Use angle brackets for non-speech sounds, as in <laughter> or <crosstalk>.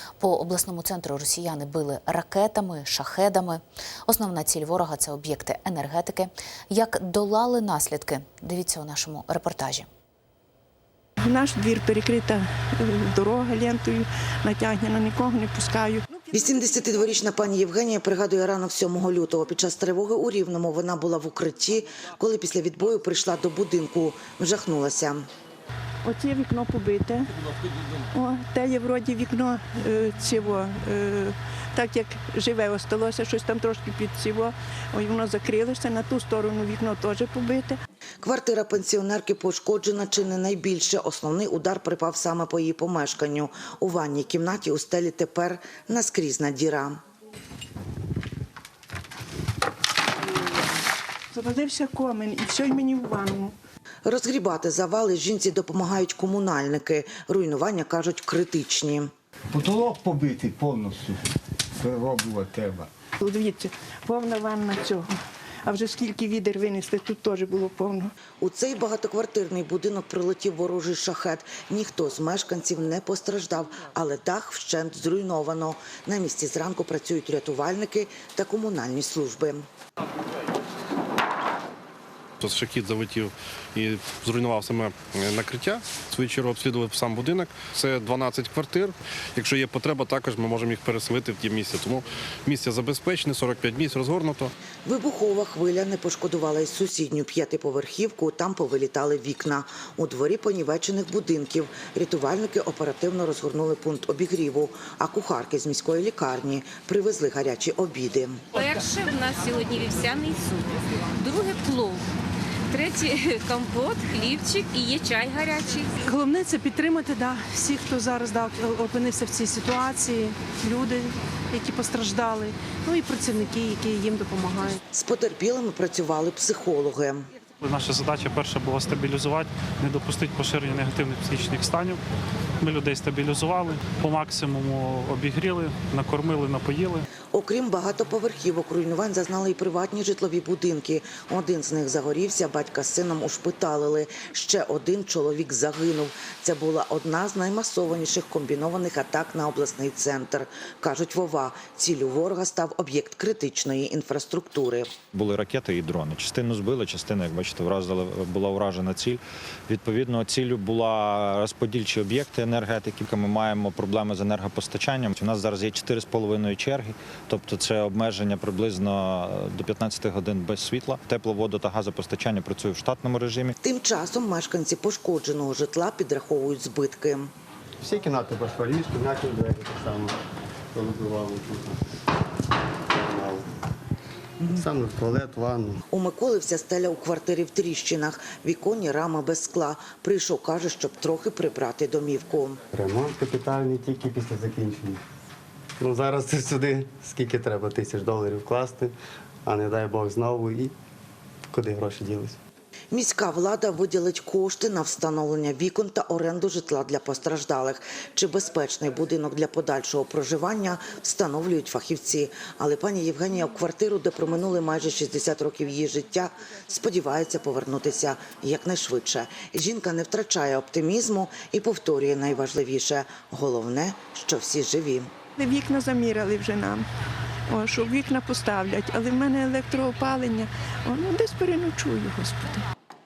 По обласному центру росіяни били ракетами, шахедами. Основна ціль ворога це об'єкти енергетики. Як долали наслідки? Дивіться у нашому репортажі. Наш двір перекрита е, дорога лентою, натягнена, нікого не пускаю. 82-річна пані Євгенія пригадує ранок 7 лютого. Під час тривоги у Рівному вона була в укритті, коли після відбою прийшла до будинку. Вжахнулася. Оце вікно побите. О, те є вроді вікно е, цього, е, так як живе осталося, щось там трошки під цього. Воно закрилося, на ту сторону вікно теж побите. Квартира пенсіонерки пошкоджена чи не найбільше. Основний удар припав саме по її помешканню. У ванній кімнаті у стелі тепер наскрізна діра. Завалився комен і все й мені в ванну. Розгрібати завали жінці допомагають комунальники. Руйнування кажуть критичні. Потолок побитий повністю. Перероблювати треба. Дивіться, повна ванна цього. А вже скільки відер винесли, тут теж було повно. У цей багатоквартирний будинок прилетів ворожий шахет. Ніхто з мешканців не постраждав, але дах вщент зруйновано. На місці зранку працюють рятувальники та комунальні служби. Тут шахід залетів і зруйнував саме е, накриття. В свою чергу обслідував сам будинок. Це 12 квартир. Якщо є потреба, також ми можемо їх переселити в ті місця. Тому місце забезпечене, 45 місць розгорнуто. Вибухова хвиля не пошкодувала й сусідню п'ятиповерхівку. Там повилітали вікна. У дворі понівечених будинків рятувальники оперативно розгорнули пункт обігріву, а кухарки з міської лікарні привезли гарячі обіди. Перше в нас сьогодні вівсяний суп, друге плов, третє <laughs> компот, хлібчик і є чай гарячий. Головне це підтримати да, всіх, хто зараз да, опинився в цій ситуації, люди, які постраждали, ну і працівники, які їм допомагають. З потерпілими працювали психологи. Наша задача перша була стабілізувати, не допустити поширення негативних психічних станів. Ми людей стабілізували, по максимуму обігріли, накормили, напоїли. Окрім багатоповерхівок, руйнувань зазнали і приватні житлові будинки. Один з них загорівся, батька з сином ушпиталили. Ще один чоловік загинув. Це була одна з наймасованіших комбінованих атак на обласний центр. Кажуть, Вова, цілю ворога став об'єкт критичної інфраструктури. Були ракети і дрони. Частину збили, частина, як бачите, вразила, була вражена ціль. Відповідно, ціллю була розподільчі об'єкти енергетики. Ми маємо проблеми з енергопостачанням. У нас зараз є 4,5 черги, тобто це обмеження приблизно до 15 годин без світла. Тепло, воду та газопостачання працює в штатному режимі. Тим часом мешканці пошкодженого житла підраховують збитки. Всі кімнати пошпарі, кімнатні двері так само повибивали тут. Саме в туалет, ванну. У Миколи вся стеля у квартирі в тріщинах. Віконні рама без скла. Прийшов, каже, щоб трохи прибрати домівку. Ремонт капітальний тільки після закінчення. Ну зараз це сюди скільки треба тисяч доларів вкласти, а не дай Бог знову і куди гроші ділися. Міська влада виділить кошти на встановлення вікон та оренду житла для постраждалих. Чи безпечний будинок для подальшого проживання встановлюють фахівці. Але пані Євгенія в квартиру, де проминули майже 60 років її життя, сподівається повернутися якнайшвидше. Жінка не втрачає оптимізму і повторює найважливіше головне, що всі живі. Вікна заміряли вже нам. О, що вікна поставлять, але в мене електроопалення. О, ну десь переночую, господи.